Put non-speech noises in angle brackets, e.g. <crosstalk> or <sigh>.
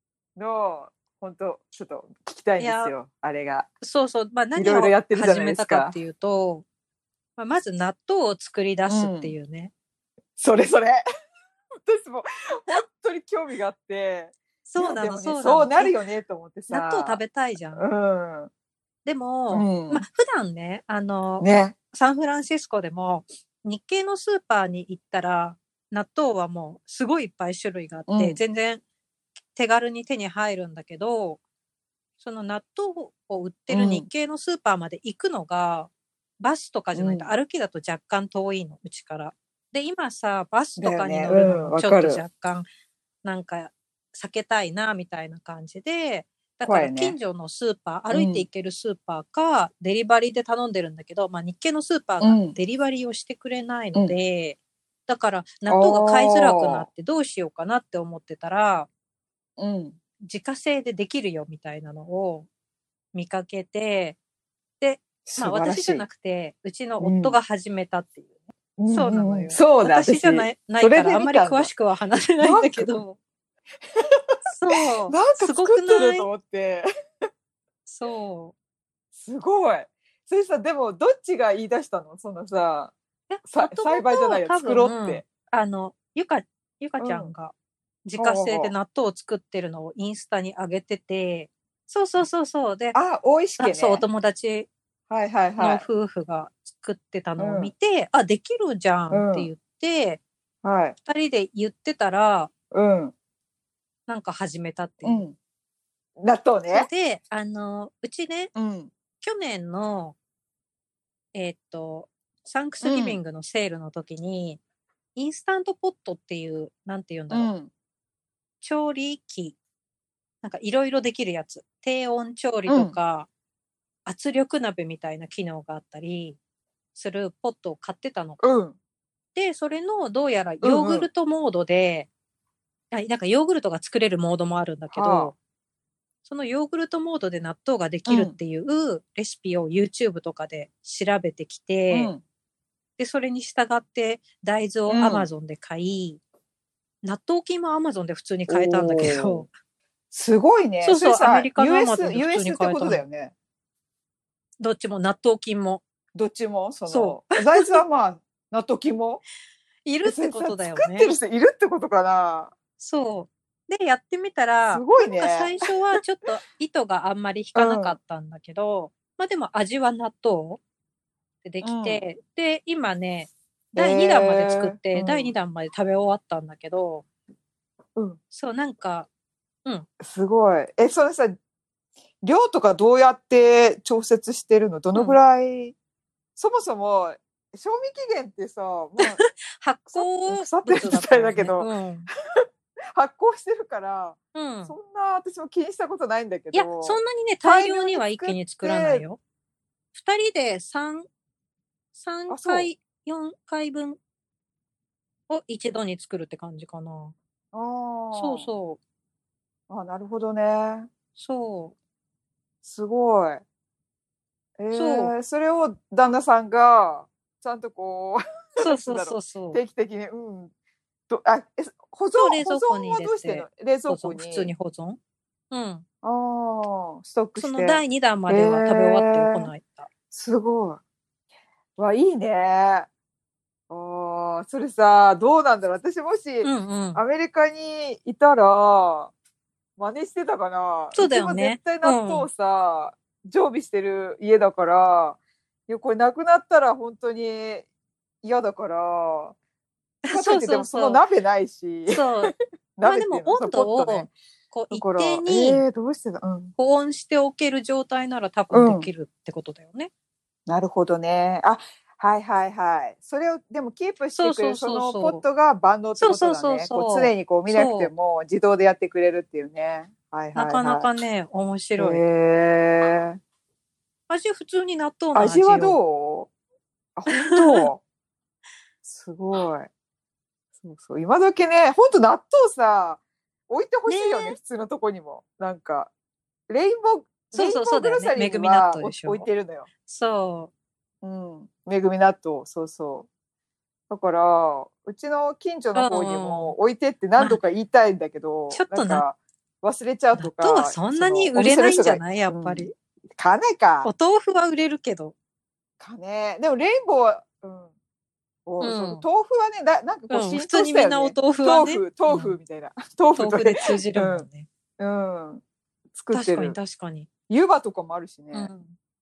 の、本当ちょっと聞きたいんですいよ、あれが。そうそう。まあ何いろいろやってをるじゃ始ないでめすたかかっていうと、まあ、まず納豆を作り出すっていうね。 <laughs> それそれ私も本当に興味があって、そうなの、いやでもそねうなの。そうなるよ。よねと思ってさ納豆食べたいじゃん。うんでも、うんまあ、普段ね、あの、ねサンフランシスコでも、日系のスーパーに行ったら、納豆はもうすごいいっぱい種類があって、うん全然手軽に手に入るんだけど、その納豆を売ってるうん日系のスーパーまで行くのが、バスとかじゃないとうん歩きだと若干遠いの、うちから。で、今さ、バスとかにだよ乗ねるうのんもわちかょっると若干、なんか避けたいな、みたいな感じで、だか怖いらよね近所のスーパー、歩いて行けるスーパーか、デリバリーで頼んでるんだけど、まあ日系のスーパーがうんデリバリーをしてくれないので、だから納豆が買いづらくなってどうしようかなって思ってたら、うん自家製でできるよみたいなのを見かけて、まあ私じゃなくくて、うちの夫が始めたっていう。そうなのよそうだ私じゃないいないそかれで見らたあんんまりだ詳しくは話せないんだけど。そなう。んかす作ごっくてなるいと思ってそう。すごいそれさでもどっちが言い出したのそのさえさ元々栽培じゃないよ多分作ろうってあの、ゆか、ゆかちゃんが自家製で納豆を作ってるのをインスタに上げてて、そうそうそうそう。で、あ大石家あねそう、お友達はいはいはのい夫婦が作ってたのを見て、あ、できるじゃんって言って、はい二、人で言ってたら、うんなんか始めたっていうう。ん納豆それねで、あの、うちね、うん去年の、えーっと、サンクスギビングのセールの時に、インスタントポットっていう、なんて言うんだうろう、ん調理器、なんかいろいろできるやつ。低温調理とか、圧力鍋みたいな機能があったりするポットを買ってたの。うんで、それのどうやらヨうんーグルトモードで、あなんかヨーグルトが作れるモードもあるんだけど、はあそのヨーグルトモードで納豆ができるっていうレシピを YouTube とかで調べてきうて、んで、それに従って大豆をうん Amazon で買い、納豆菌も Amazon で普通に買えたんだけおーど、すごいねそうそうれさアメリカの US アマゾンで普 US 通にって買えたのことだよねどっちも納豆菌もどっちもそのそ大豆はまあ納豆菌もいるってことだよ <laughs> 作ってるね。人いるってことかなそう。で、やってみたらす、ごいねなんか最初はちょっと糸があんまり引かなかったんだけど、まあでも味は納豆でできて、で、今ね、第2弾まで作って、えーうん第2弾まで食べ終わったんだけど、うんそう、なんか、すごいえそれさ量とかどうやって調節してるのどのぐらい、そもそも賞味期限ってさもう <laughs> 発酵腐ってる物みたいだけからどね発酵してるから、うん。うんそんな私も気にしたことないんだけどいや、そんなにね、大大量量に作ってには一気に作らないよ。二人で三、三あそう回、四回分を一度に作るって感じかな。あーそうそう。あなるほどねそすごいえそー、それを旦那さんがちゃんとこうう。そうそうそうそう。定期的にうんどあえ保存そう冷蔵庫保存には入れてどうしてんの冷そ蔵うそ庫うに普通に保存。うん。ああストックしてその第二弾までは食べ終わってへーこないった。すごい。わ、いいね。ああ、それさ、どうなんだろう。私もし、うんうん。アメリカにいたら、真似してたかな。そうだよねうちも絶対納豆をさ、常備してる家だから、いや、これなくなったら本当に嫌だから、かといってでもその鍋ないし、そう。まあ鍋っでていもうの温度そうポットねを、こう <laughs> だ一から、定にえー、どうしてだうん。保温しておける状態なら多分できるってことだよね。なるほどね。あ、はいはいはい。それをでもキープしてくれるそそうそうそうそうのポットが万能ってことだね。そうそうそうそうこう常にこう見なくても自動でやってくれるっていうね。はいはい、はい。なかなかね、面白い。へー味普通に納豆の味味よはどうあ、本当すごい。そうそう。今時ね、本当納豆さ、置いてほしいよねね普通のとこにも。なんか、レインボー、そうそうそうだレインボーグよねロサリーに恵み納は豆でしょ置いてるのよ。そうん、めぐみ納豆、そうそう。だから、うちの近所の方にうんうんも置いてって何度か言いたいんだけど、ちょっとななんか忘れちゃう。うと納か。豆はそんなに売れないんじゃないやっぱうりん。買わないかお。豆腐は売れるけど。かね。でもレインボーは、うん。おうんそう豆腐はね、だなんかこうう浸透ん普したよ通ね、にみんなお豆腐はね。豆腐、豆う腐んみたいな。豆腐 <laughs> 豆と腐ねで通じるもんね。うん、作っ確てかにる確かに。湯葉とかもあるしうね、ん